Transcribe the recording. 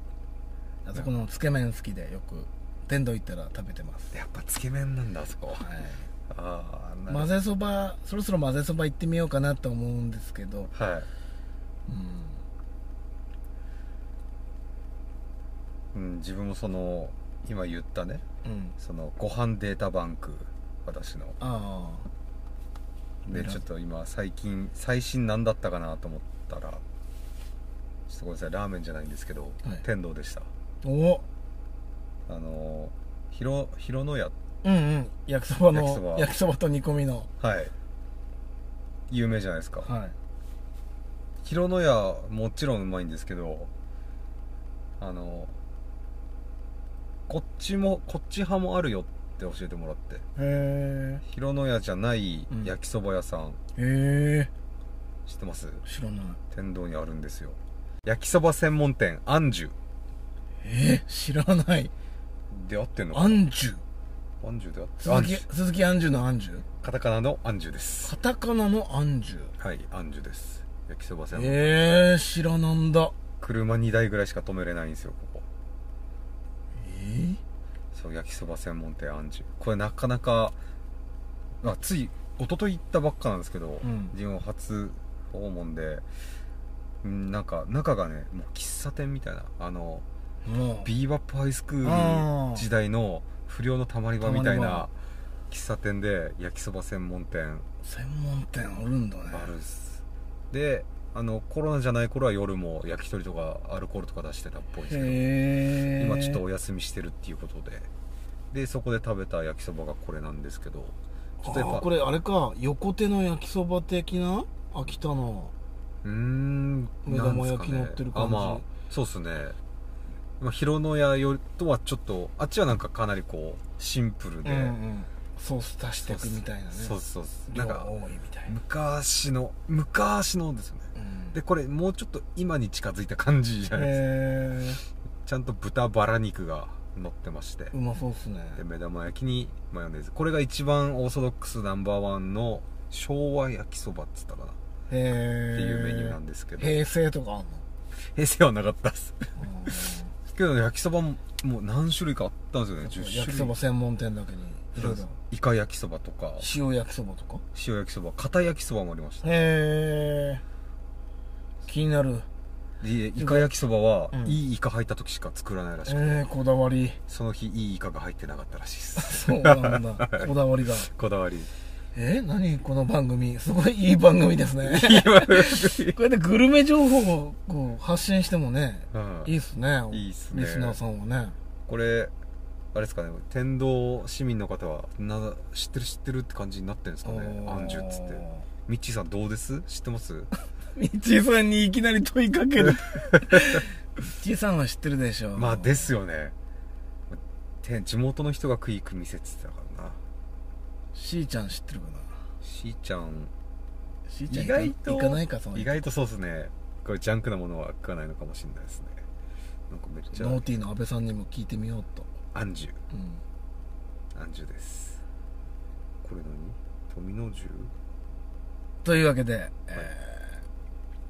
ああそこのつけ麺好きでよく天童行ったら食べてますあ、やっぱつけ麺なんだあそこはいああなる混ぜそばそろそろ混ぜそば行ってみようかなと思うんですけどはいうんうん、自分もその今言ったねうんそのご飯データバンク私のあでメラちょっと今最近最新何だったかなと思ったらちょっとごめんなさいラーメンじゃないんですけど、はい天童でしたあおあのーひろ広野屋うんうん焼きそば焼きそのば焼きそばと煮込みのはい有名じゃないですか、はい広野屋もちろんうまいんですけどあのこっちもこっち派もあるよって教えてもらってへ広野屋じゃない焼きそば屋さん、えへえ知ってます知らない天童にあるんですよ焼きそば専門店アンジュえー、知らないで合ってんのかアンジュアンジュで合ってア鈴ンジ木ュ鈴木アンジュのアンジュカタカナのアンジュですカタカナのアンジュはいアンジュです焼きそば専門、えー、知らなんだ車2台ぐらいしか止めれないんですよここえそう焼きそば専門店アンジュこれなかなか、まあ、つい一昨日行ったばっかなんですけど、うん自分初訪問でうんなんか中がねもう喫茶店みたいなあのー、もうビーバップハイスクーあール時代の不良のたまり場みたいたまり場な喫茶店で焼きそば専門店専門店あるんだねあるっすであのコロナじゃない頃は夜も焼き鳥とかアルコールとか出してたっぽいですけへどえ今ちょっとお休みしてるっていうことででそこで食べた焼きそばがこれなんですけどちょっとやっあぱーこれあれか横手の焼きそば的な秋田のうーん目なんで玉す焼かきね乗ってる感じあまあそうっすねまあ広野屋よりとはちょっとあっちはなんかかなりこうシンプルで、うんうん、ソース足していくみたいなねそうっすそうっすな量んがか多いみたいな、昔の昔のですよねうんでこれもうちょっと今に近づいた感じじゃないですか、えちゃんと豚バラ肉が乗ってまして、ー、うまそうっすねで目玉焼きにマヨネーズこれが一番オーソドックスナンバーワンの昭和焼きそばっつったかなっへてえいうメニューなんですけど、平成とかあんの平成はなかったですうんけど焼きそばももう何種類かあったんですよね10種類焼きそば専門店だけにいろいろイカ焼きそばとか塩焼きそばとか塩焼きそば片焼きそばもありましたへえ気になるでイカ焼きそばは、うんいいイカ入った時しか作らないらしくて、えー、こだ わりその日いいイカが入ってなかったらしい ですそうなんだこだわりがこだわ りえー、何この番組すごいいい番組ですねこれでグルメ情報をこう発信してもねうんいいっすねいいっすねリスナーさんはねこれあれですかね天童市民の方はな知ってる知ってるって感じになってるんですかねおアーンジュっつってミッチーさんどうです知ってますみっちーさんにいきなり問いかけるみっちーさんは知ってるでしょまあですよねて地元の人が食い行く店っつってたからなしーちゃん知ってるかなしーちゃんしーちゃん意行か外と行かないかその意外とそうですねこれジャンクなものは食わないのかもしれないですねなんかめっちノーゃティーの安倍さんにも聞いてみようと、アンジュうん、アンジュですこれ何富の重というわけで、えー